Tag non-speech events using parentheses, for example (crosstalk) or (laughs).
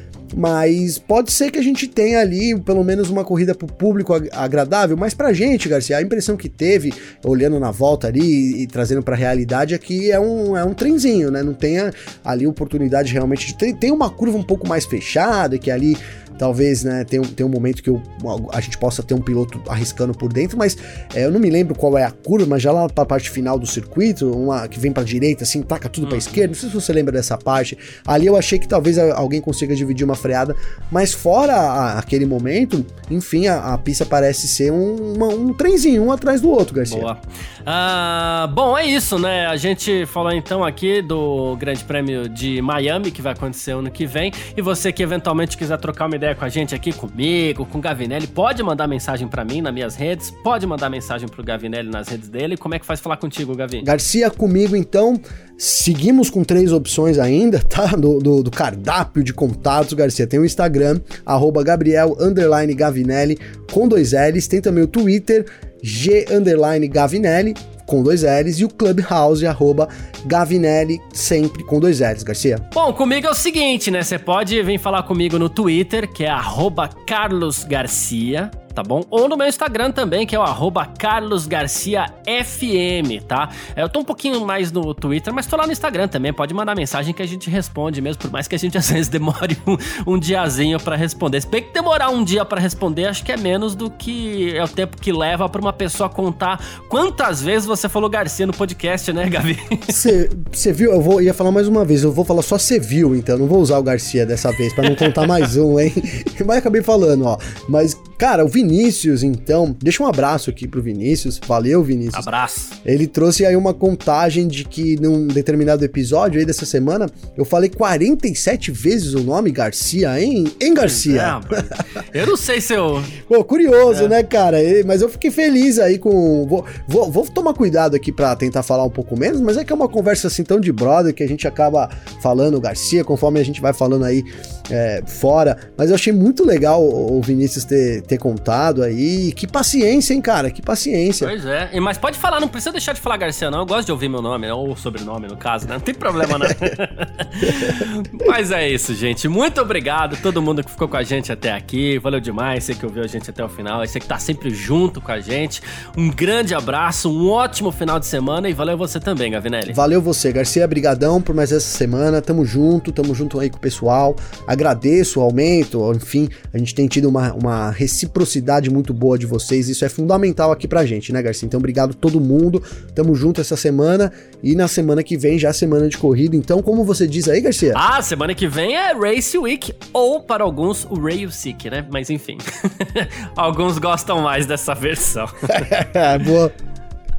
Mas pode ser que a gente tenha ali pelo menos uma corrida pro público ag- agradável, mas pra gente, Garcia, a impressão que teve, olhando na volta ali e, trazendo pra realidade, é que é um, é um trenzinho, né? Não tem a- ali oportunidade realmente de. Tem, tem uma curva um pouco mais fechada, que ali talvez, né, tem, um- tem um momento que eu- a gente possa ter um piloto arriscando por dentro, mas é, eu não me lembro qual é a curva, mas já lá pra parte final do circuito, uma que vem pra direita, assim, taca tudo pra esquerda, não sei se você lembra dessa parte, ali eu achei que talvez a- alguém consiga dividir uma freada, mas fora a- aquele momento, enfim, a, a pista parece ser um, uma- um trenzinho, um atrás do outro, Garcia. Boa. Ah, bom, é isso, né? A gente falou então aqui do Grande Prêmio de Miami, que vai acontecer ano que vem. E você que eventualmente quiser trocar uma ideia com a gente aqui, comigo, com o Gavinelli, pode mandar mensagem pra mim nas minhas redes, pode mandar mensagem pro Gavinelli nas redes dele. Como é que faz falar contigo, Gavi? Garcia comigo, então, seguimos com três opções ainda, (laughs) tá? Do, do- do cardápio de contatos, Garcia. Tem o Instagram, arroba Gabriel Gavinelli, com dois L's. Tem também o Twitter, G Gavinelli, com dois L's. E o Clubhouse, arroba Gavinelli, sempre com dois L's, Garcia. Bom, comigo é o seguinte, né? Você pode vir falar comigo no Twitter, que é arroba Carlos Garcia, tá bom? Ou no meu Instagram também, que é o arroba Carlos Garcia FM, tá? Eu tô um pouquinho mais no Twitter, mas tô lá no Instagram também. Pode mandar mensagem que a gente responde mesmo, por mais que a gente (laughs) às vezes demore um, um diazinho pra responder. Se bem que demorar um dia pra responder, acho que é menos do que é o tempo que leva pra uma pessoa contar quantas vezes você falou Garcia no podcast, né, Gavi? Você (laughs) viu? Eu vou, ia falar mais uma vez, eu vou falar só você viu, então não vou usar o Garcia dessa vez, pra não contar mais um, hein? (laughs) Mas acabei falando, ó. Mas, cara, o Vinícius, então, deixa um abraço aqui pro Vinícius. Valeu, Vinícius. Abraço. Ele trouxe aí uma contagem de que num determinado episódio aí dessa semana, eu falei 47 vezes o nome Garcia, hein? Hein, Garcia? É, eu não sei se eu. Pô, curioso, É. né, cara? Mas eu fiquei feliz aí com. Vou, vou, vou tomar cuidado aqui pra tentar falar um pouco menos, mas é que é uma conversa assim tão de brother que a gente acaba falando Garcia, conforme a gente vai falando aí é, fora. Mas eu achei muito legal o Vinícius ter, ter contado aí. Que paciência, hein, cara? Que paciência. Pois é. Mas pode falar, não precisa deixar de falar Garcia, não. Eu gosto de ouvir meu nome, né? ou sobrenome, no caso, né? Não tem problema, não. (laughs) Mas é isso, gente. Muito obrigado a todo mundo que ficou com a gente até aqui. Valeu demais, você que ouviu a gente até o final. Você que tá sempre junto com a gente. Um grande abraço, um ótimo final de semana e valeu você também, Gavinelli. Valeu você, Garcia, brigadão por mais essa semana. Tamo junto, tamo junto aí com o pessoal. Agradeço o aumento, enfim, a gente tem tido uma, uma reciprocidade muito boa de vocês. Isso é fundamental aqui pra gente, né, Garcia? Então, obrigado todo mundo. Tamo junto essa semana e na semana que vem já é semana de corrida. Então, como você diz aí, Garcia? Ah, semana que vem é Race Week, ou para alguns, o Rail Sick, né? Mas enfim. (laughs) alguns gostam mais dessa versão. (laughs) Boa.